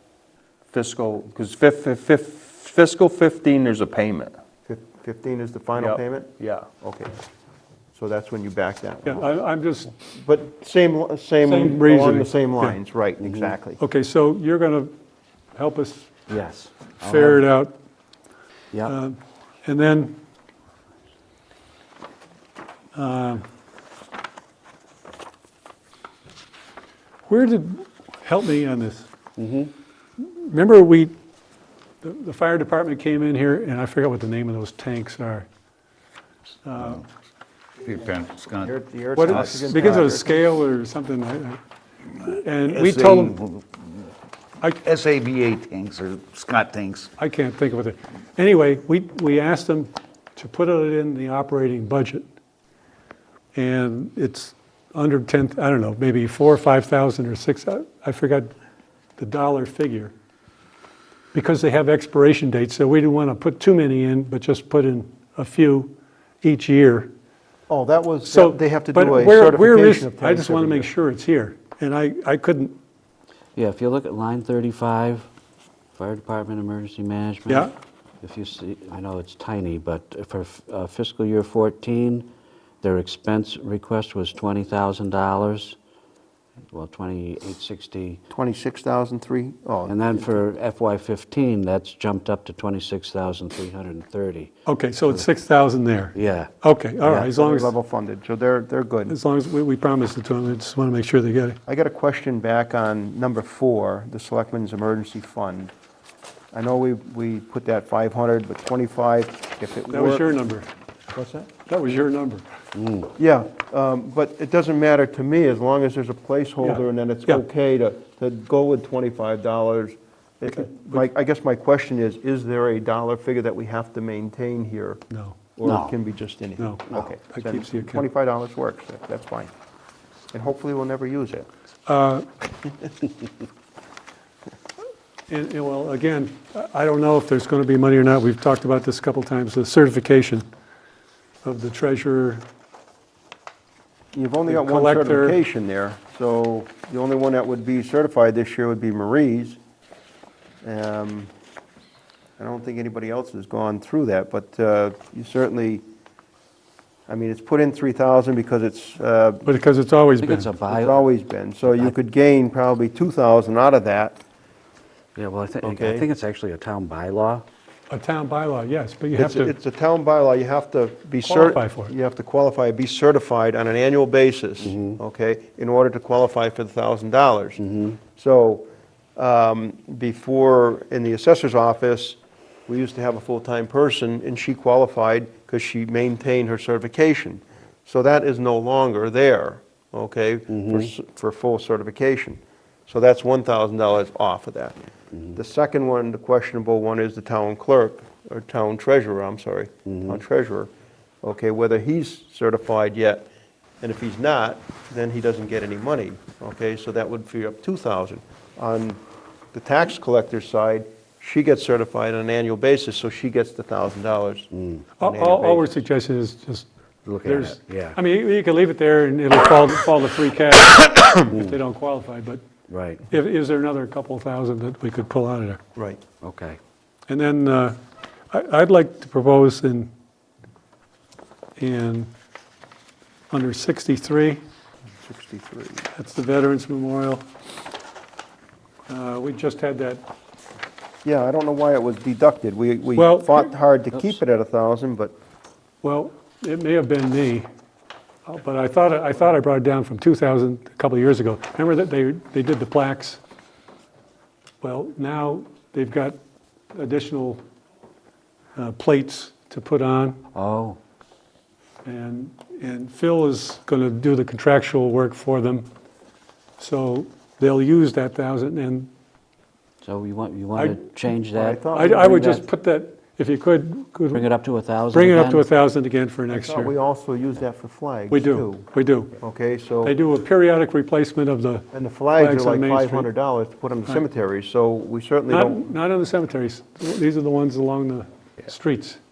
Fiscal, because fiscal 15, there's a payment. Fif- 15 is the final Yep, payment? Yeah. Okay, so that's when you back that Yeah, one. I- I'm just, But same, same, Same along the reasoning. same lines, right, exactly. okay, so you're going to help us Yes. figure it out. Yeah, Um, And then, um, where did, help me on this. Remember we, the- the fire department came in here, and I forget what the name of those tanks are. Pete Air- Penscott. the air What, oxygen because of the tank. scale or something, I- I- and we told them, I- SABA tanks or Scott tanks. I can't think of what it. Anyway, we, we asked them to put it in the operating budget. And it's under 10, I don't know, maybe 4 or 5,000 or 6, I- I forgot the dollar figure. Because they have expiration dates, so we didn't want to put too many in, but just put in a few each year. Oh, that was, So. they have to but do a where- where is- certification of I just tanks want to every make year. sure it's here. And I, I couldn't, yeah, if you look at line 35, Fire Department Emergency Management. Yeah. If you see, I know it's tiny, but for uh, fiscal year 14, their expense request was $20,000, well, 2860. 26,003, oh, And then for FY 15, that's jumped up to 26,330. okay, so it's 6,000 there. Yeah. Okay, all right, as long they're as. level funded, so they're, they're good. As long as, we, we promised it to them, I just want to make sure they get it. I got a question back on number four, the Selectmen's Emergency Fund. I know we, we put that 500, but 25, if it worked... That was your number. What's that? That was your number. Yeah, um, but it doesn't matter to me, as long as there's a placeholder, Yeah, and then it's yeah. okay to, to go with $25. It- My, I guess my question is, is there a dollar figure that we have to maintain here? No. Or No. it can be just anything? No. No. Okay. That then keeps the account. $25 works, That- that's fine. And hopefully, we'll never use it. Uh, And, and well, again, I- I don't know if there's going to be money or not. We've talked about this a couple times, the certification of the treasurer. You've only The got one collector- certification there, so the only one that would be certified this year would be Marie's. Um, I don't think anybody else has gone through that, but uh, you certainly, I mean, it's put in 3,000 because it's, uh, But because it's always I think been. it's a it's bylaw. always been, so you could gain probably 2,000 out of that. Yeah, well, I think, I Okay. think it's actually a town bylaw. A town bylaw, yes, but you have It's to. it's a town bylaw, you have to be certified. Qualify for it. You have to qualify, be certified on an annual basis, Mm-hmm. okay, in order to qualify for the thousand dollars. So, um, before, in the assessor's office, we used to have a full-time person, and she qualified because she maintained her certification. So that is no longer there, okay, Mm-hmm. for s- for full certification. So that's $1,000 off of that. Mm-hmm. The second one, the questionable one, is the town clerk, or town treasurer, I'm sorry, Mm-hmm. town treasurer, okay, whether he's certified yet. And if he's not, then he doesn't get any money, okay? So that would free up 2,000. On the tax collector's side, she gets certified on an annual basis, so she gets the $1,000. on All, an all all annual we're basis. suggesting is just, Look at there's, it, yeah. I mean, you can leave it there and it'll fall, fall to free cash if they don't qualify, but Right, if, is there another couple thousand that we could pull out of there? Right. okay. And then uh, I- I'd like to propose in, in, under 63, 63. that's the Veterans Memorial. Uh, We just had that, Yeah, I don't know why it was deducted. We we Well- fought hard to keep it at 1,000, but well, it may have been me, uh, but I thought, I thought I brought it down from 2,000 a couple of years ago. Remember that they, they did the plaques? Well, now they've got additional uh, plates to put on. Oh, And, and Phil is going to do the contractual work for them, so they'll use that thousand, and so you want, you want to change that? thought- I, I would Bring just that- put that, if you could, could Bring it up to a 1,000 bring it up to a again? thousand again for I next thought we year. also use that for flags, We do, too. we do. Okay, so... They do a periodic replacement of the, And the flags Flags are on like Main Street. $500 to put on the cemeteries, so we certainly not, don't... not on the cemeteries, these are the ones along the streets.